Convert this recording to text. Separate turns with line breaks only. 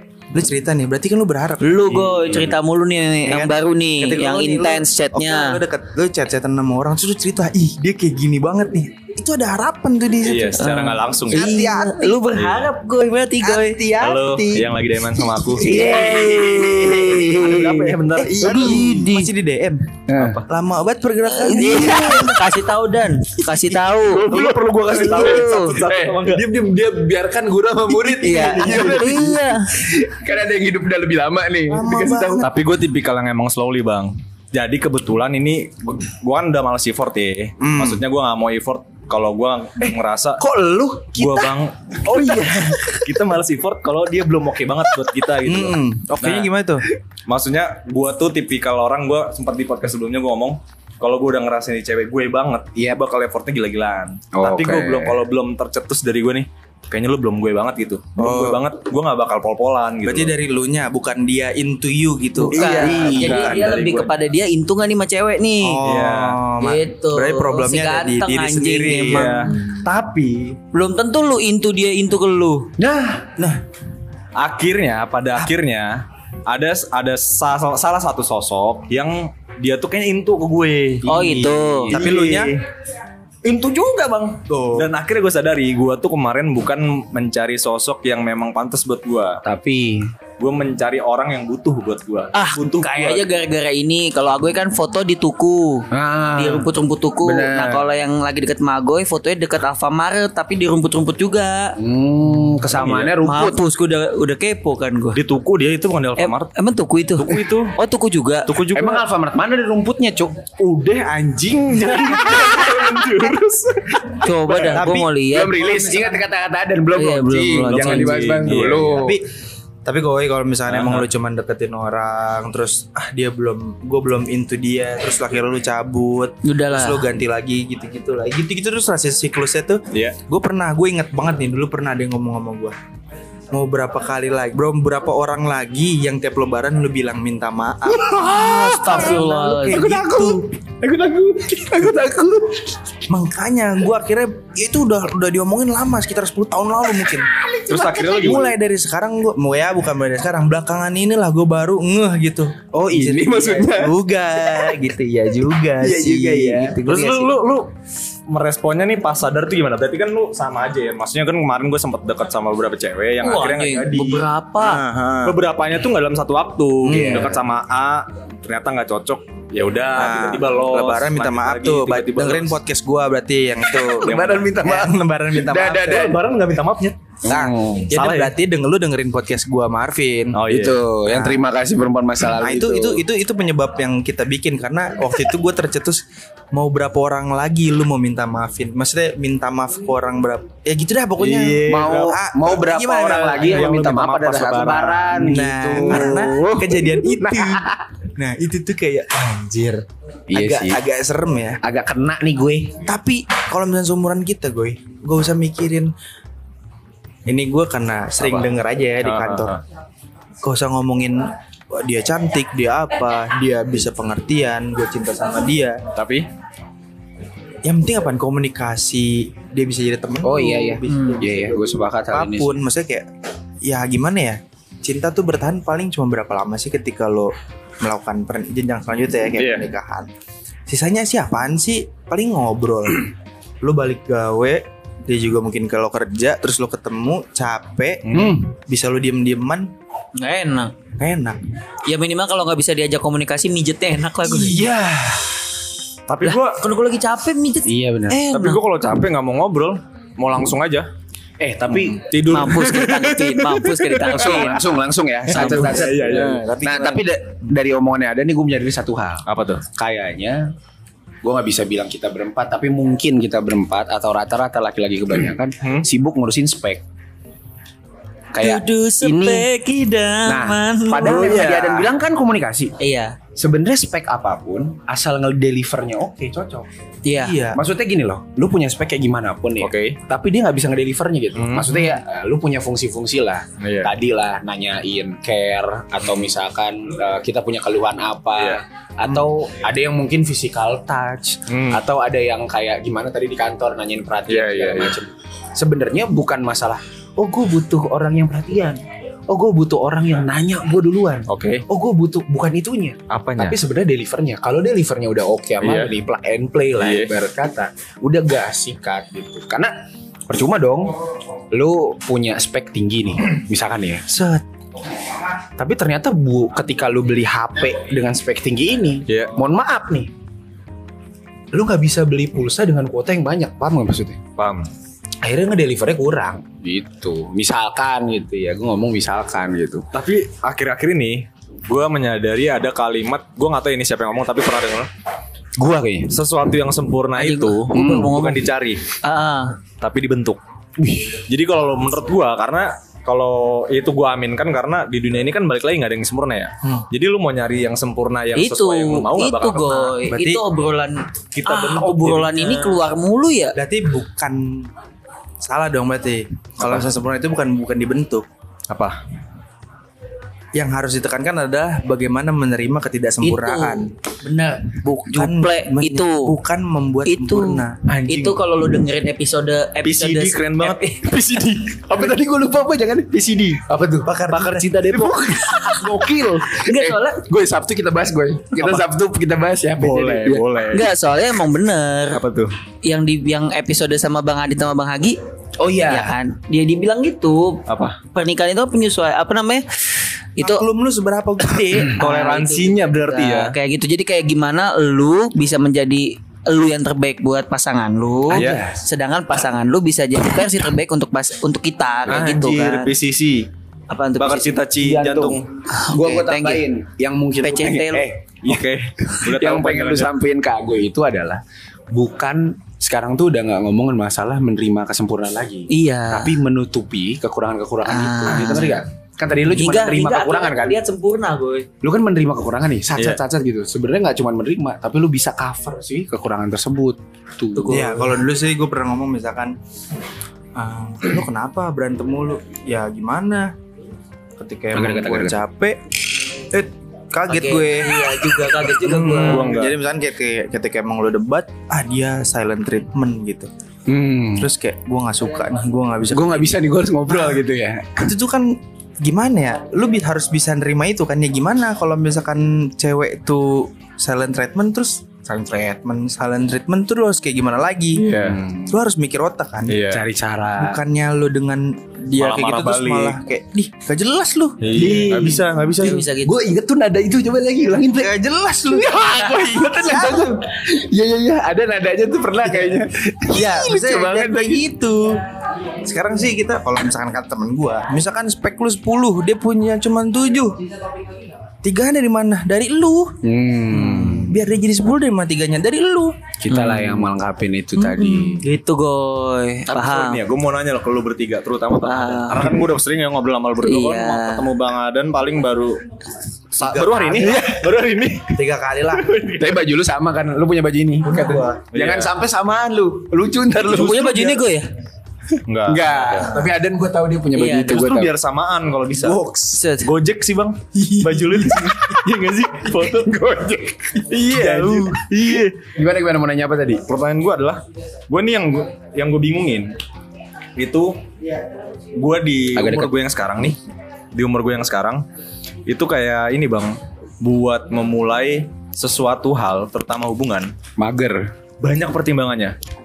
Lu cerita nih, berarti kan lu berharap.
Lu go cerita mulu nih yang
kan?
baru nih,
Ketika
yang
lu nih, lu-
intens chatnya.
Oke, lu deket, lu chat-chatan sama orang terus lu cerita, ih dia kayak gini banget nih. Itu ada harapan tuh di situ.
Iya, secara nggak langsung ya.
Iya, lu berharap gue berarti gue.
Halo, yang lagi demen sama aku.
Aduh,
Ada
kenapa
berapa ya bentar?
iya.
Aduh, masih di DM.
Eh.
Apa? Lama banget pergerakannya.
Iya, kasih tahu dan kasih tahu.
Lu perlu gua kasih tahu.
Iya.
Satu-satu
Eh,
sama enggak?
Diam diam dia biarkan guru sama murid.
Iya, iya.
Kan ada yang hidup udah lebih lama nih.
Lama
Dikasih tahu.
Tapi gue tipikal yang emang slowly bang. Jadi kebetulan ini gu- gua kan udah males effort ya. Maksudnya gua nggak mau effort kalau gua ngerasa
Hmm. Eh, Kok lu
gua bang. Oh iya. kita males effort kalau dia belum oke banget buat kita gitu. loh.
Hmm, oke
Nah,
gimana tuh?
Maksudnya gua tuh tipikal orang gua sempat di podcast sebelumnya gua ngomong kalau gua udah ngerasain ini cewek gue banget, iya bakal effortnya gila-gilaan.
Oh,
Oke.
Tapi gue belum kalau belum tercetus dari gue nih, kayaknya lu belum gue banget gitu. Belum gue banget, gue nggak bakal pol-polan gitu.
Oh. Berarti
loh.
dari lu nya bukan dia into you gitu.
Bukan. Jadi
Iya, bukan
dia
dari
lebih
gue.
kepada dia intungan nih sama cewek nih.
Oh,
Iya.
ma-
Gitu.
Berarti problemnya
Si
ada di
ganteng
diri
anjing
sendiri.
emang.
Iya. Tapi
Belum tentu lu intu dia intu ke lu.
Nah, akhirnya pada akhirnya ada ada sa- salah, satu sosok yang dia tuh kayaknya intu ke gue.
Oh, itu.
Tapi lu nya intu juga bang.
Tuh.
Dan akhirnya gue sadari gue tuh kemarin bukan mencari sosok yang memang pantas buat gue.
Tapi
Gue mencari orang yang butuh buat gue.
Ah,
butuh
kayaknya
buat-
gara-gara ini kalau gue kan foto di tuku.
ah,
Di rumput-rumput tuku.
Bener.
Nah, kalau yang lagi deket Magoy fotonya deket Alfamart tapi di rumput-rumput juga.
hmm, kesamaannya rumput.
Mampus gue udah udah kepo kan gue.
di tuku dia itu bukan di
Em,
Alfamart.
emang tuku itu?
tuku itu.
Oh, tuku juga.
Tuku juga.
Emang Alfamart mana ada rumputnya, Cuk?
udah anjing jangan menjurus.
Coba dah gue mau lihat.
Belum rilis, ingat kata-kata dan belum
Iya,
launching.
belum launching.
Jangan dibahas-bahas
Iya.
dulu.
Tapi tapi gue kalau misalnya emang lu cuman deketin orang terus ah dia belum gue belum into dia terus akhirnya lu cabut
Udahlah.
terus lu ganti lagi gitu-gitu lah gitu-gitu terus rasa siklusnya tuh
Iya.
gue pernah gue inget banget nih dulu pernah ada yang ngomong sama gue mau berapa kali lagi bro berapa orang lagi yang tiap lebaran lu bilang minta maaf
Astagfirullah.
Kayak gitu.
takut. Aku takut. Aku takut.
Makanya gue akhirnya ya itu udah udah diomongin lama sekitar 10 tahun lalu mungkin.
Terus akhirnya lo gimana?
Mulai dari sekarang gue, mau ya bukan mulai dari sekarang belakangan inilah gue baru ngeh gitu. Oh ini
maksudnya.
juga gitu ya juga
Iya
sih.
juga ya.
Gitu,
Terus
ngerti
lu,
gak sih?
lu, lu meresponnya nih pas sadar tuh gimana? Berarti kan lu sama aja ya. Maksudnya kan kemarin gue sempet deket sama beberapa cewek yang
Wah,
akhirnya nggak
iya.
anjing,
jadi.
beberapa.
Aha.
Beberapanya tuh nggak dalam satu waktu.
Iya.
Dekat sama A ternyata nggak cocok. Ya udah,
Nah,
tiba-tiba lo
Lebaran minta maaf tuh, dengerin podcast gua berarti yang itu.
Lebaran minta maaf.
lebaran minta
Dah,
maaf.
dah, dah.
Lebaran nggak minta maafnya.
Nah,
Hmm.
jadi
Salah ya?
berarti denger lu dengerin podcast gua Marvin. Gitu,
Oh iya.
Itu yang terima kasih perempuan masa lalu
Nah itu, itu itu itu penyebab yang kita bikin karena waktu itu gue tercetus mau berapa orang lagi lu mau minta maafin maksudnya minta maaf ke orang berapa ya gitu dah pokoknya
Iya,
mau
Ah,
mau berapa
gimana,
orang
Bang?
lagi
Yang
yang
lu
minta
minta
maaf
maaf
pada
pas
saat
lebaran.
lebaran
Nah,
gitu.
karena kejadian itu. Nah, itu tuh kayak anjir.
Iya
agak
sih.
agak serem ya.
agak kena nih gue.
Tapi kalau misalnya seumuran kita, gue gak usah mikirin ini gue karena sering
Apa?
denger aja ya di
Ah,
kantor.
ah,
Gak usah ngomongin "Wah, dia cantik, dia apa, dia bisa pengertian, gue cinta sama dia.
Tapi
Yang penting apaan komunikasi, dia bisa jadi temen
Oh
lu,
iya iya.
bisa jadi
Iya iya, gue sepakat hal ini. sih.
apapun maksudnya kayak ya gimana ya cinta tuh bertahan paling cuma berapa lama sih ketika lo melakukan per- jenjang selanjutnya ya kayak
Iya.
pernikahan sisanya sih apaan sih paling ngobrol lo balik gawe dia juga mungkin kalau kerja terus lo ketemu capek
Hmm.
bisa lo diem dieman
Nggak enak.
enak
Ya minimal kalau nggak bisa diajak komunikasi mijetnya enak lah gue.
iya
tapi gue
Kalau gue lagi capek mijet.
Iya benar.
Enak.
tapi gue kalau capek nggak mau ngobrol, mau langsung aja.
Eh tapi
Tidur.
Mampus kita ditangkepin, mampus kita
langsung
ditangkepin.
langsung langsung ya. Satu, satu.
Iya, iya, iya.
Nah, tapi da- dari omongannya ada nih gue menyadari satu hal.
Apa tuh?
Kayaknya gue nggak bisa bilang kita berempat, tapi mungkin kita berempat atau rata-rata laki-laki kebanyakan
Hmm.
sibuk ngurusin spek. Kayak ini.
Duduk sepek
Nah,
idamanmu.
padahal yang
Iya.
tadi Adam bilang kan komunikasi.
Iya,
Sebenarnya spek apapun asal ngedelivernya oke cocok.
iya.
iya
Maksudnya gini loh, lu punya spek kayak gimana pun ya.
Oke.
Tapi dia nggak bisa ngedelivernya gitu.
Hmm.
Maksudnya ya eh, lu punya fungsi-fungsi lah.
Iya.
Tadi lah nanyain care atau misalkan eh, kita punya keluhan apa
Iya.
atau ada yang mungkin physical touch
Hmm.
atau ada yang kayak gimana tadi di kantor nanyain perhatian
Iya,
segala
iya, iya.
macem. Sebenarnya bukan masalah oh gue butuh orang yang perhatian. Oh gue butuh orang yang nanya gue duluan.
Oke.
Oh gue butuh bukan itunya.
Apanya?
Tapi sebenarnya delivernya, kalau delivernya udah oke
Iya.
sama di plug and play lah
Iya.
ibarat kata, udah gak sikat gitu. Karena percuma dong, lu punya spek tinggi nih, misalkan ya.
set
Tapi ternyata bu, ketika lu beli HP dengan spek tinggi ini,
Iya.
mohon maaf nih, lu nggak bisa beli pulsa dengan kuota yang banyak, paham nggak maksudnya?
Paham.
Akhirnya ngedelivernya kurang. Gitu, misalkan gitu ya, gue ngomong misalkan gitu.
Tapi akhir-akhir ini gue menyadari ada kalimat gue nggak tahu ini siapa yang ngomong tapi pernah dengar
Gua kayaknya.
sesuatu yang sempurna
Anjing,
itu
gua- gua baru mau
bukan
ngomong.
dicari
Ah,
tapi dibentuk. Jadi kalau lo- menurut gua karena kalau itu gua aminkan karena di dunia ini kan balik lagi nggak ada yang sempurna ya. Jadi lu mau nyari yang sempurna yang
itu,
sesuai yang lu mau nggak
itu
bakal kena.
goy,
Berarti
itu obrolan
kita
ah,
bentuk
obrolan ini keluar mulu ya.
berarti bukan salah dong berarti kalau misalnya sempurna itu bukan bukan dibentuk
Apa?
yang harus ditekankan adalah bagaimana menerima ketidaksempurnaan.
Itu benar.
Bukan
Juple,
men-
itu.
bukan membuat
itu
sempurna.
Anjing.
itu kalau lu dengerin episode episode eh,
PCD keren banget.
PCD. Apa tadi gue lupa apa jangan PCD. Apa tuh?
Pakar
cinta Depok. Gokil.
Enggak, soalnya-
gue Sabtu kita bahas gue. Kita Sabtu kita bahas ya.
Boleh,
Iya.
boleh.
Enggak, soalnya emang bener
Apa tuh?
yang di yang episode sama Bang Adit sama Bang Hagi
Oh iya.
ya kan dia dibilang gitu
Apa?
pernikahan itu penyesuaian apa namanya itu
Maklum lu seberapa
Ah,
gede?
Toleransinya berarti ya.
Nah, kayak gitu jadi kayak gimana lu bisa menjadi lu yang terbaik buat pasangan lu
Iya.
sedangkan pasangan lu bisa jadi versi terbaik untuk pas untuk kita
Ah,
kayak gitu
Anjir,
kan
PCC.
apa untuk
Bakar cinta-ci jantung.
Gue
Oke,
gue
thank you.
tambahin yang mungkin lu
PCT
pengen-
lu.
eh,
Oke. Udah
yang
tahu
pengen lu
pandangannya.
sampein ke gue itu adalah bukan sekarang tuh udah nggak ngomongin masalah menerima kesempurnaan lagi.
Iya.
Tapi menutupi kekurangan-kekurangan itu.
Ah.
Gitu ngerti gak? Kan tadi lu cuma
Hingga-
menerima
hingga
kekurangan
aku
kan?
lihat sempurna gue
lu kan menerima kekurangan nih cacat
Iya.
cacat gitu sebenarnya nggak cuma menerima tapi lu bisa cover sih kekurangan tersebut tuh Iya.
Ya, kalau dulu sih gue pernah ngomong misalkan "Ah, lu kenapa berantem mulu? Ya gimana? Ketika
Agak-agak,
emang gue
agak-agak.
capek, eh kaget gue
Iya juga kaget juga gue.
Gua enggak.
jadi misalnya ketika, ketika emang lo debat ah dia silent treatment gitu
Hmm.
terus kayak gue nggak suka nih gue nggak bisa
Gue nggak bisa nih gue harus ngobrol gitu ya.
itu tuh kan gimana ya lu bi- harus bisa nerima itu kan ya gimana kalau misalkan cewek tuh silent treatment terus silent treatment silent treatment tuh lu harus kayak gimana lagi
Iya.
lu harus mikir otak kan
Iya. Cari cara.
bukannya lu dengan dia
Malah
kayak gitu
marah
terus
balik.
malah kayak dih gak jelas lu
Iya, nggak bisa, nggak bisa.
Dia bisa gitu.
Gue inget tuh nada itu coba lagi ulangin play.
gak jelas lu
gue inget nada tuh. Iya iya iya ada nadanya tuh pernah kayaknya.
Iya,
Ih,
lucu
lucu banget
banget kayak gitu. Sekarang sih kita kalau misalkan kata temen gua, misalkan spek lu 10, dia punya cuman 7. Tiganya dari mana? Dari lu.
Hmm.
Biar dia jadi 10 dari mana tiganya? Dari lu.
Kita lah yang melengkapin itu tadi.
Gitu goy.
Tapi sorry
Paham.
nih ya, gue mau nanya loh ke lu bertiga, terutama Bang Adan. Karena kan gue udah sering ya ngobrol sama lu berdua.
Iya.
Kan ketemu Bang Adan paling baru Sa- baru hari ini, baru hari ini.
Tiga kali lah.
Tapi baju lu sama kan, lu punya baju ini. Kata. Jangan
Iya.
sampai samaan lu. Lucu ntar lu.
Lu punya baju ini gue ya?
Enggak.
Enggak, tapi Adan gue tahu dia punya baju
Iya,
itu gue
Justru
tahu.
biar samaan kalau bisa.
Set.
Gojek sih bang Baju lu di sini Iya gak sih Foto Gojek Iya anjir. Iya
Gimana gimana mau nanya apa tadi?
Pertanyaan gue adalah Gue nih yang gua- Yang gue bingungin Itu Gue di
Agak
umur
dekat.
gue yang sekarang nih Di umur gue yang sekarang Itu kayak ini bang Buat memulai Sesuatu hal Terutama hubungan
Mager.
Banyak pertimbangannya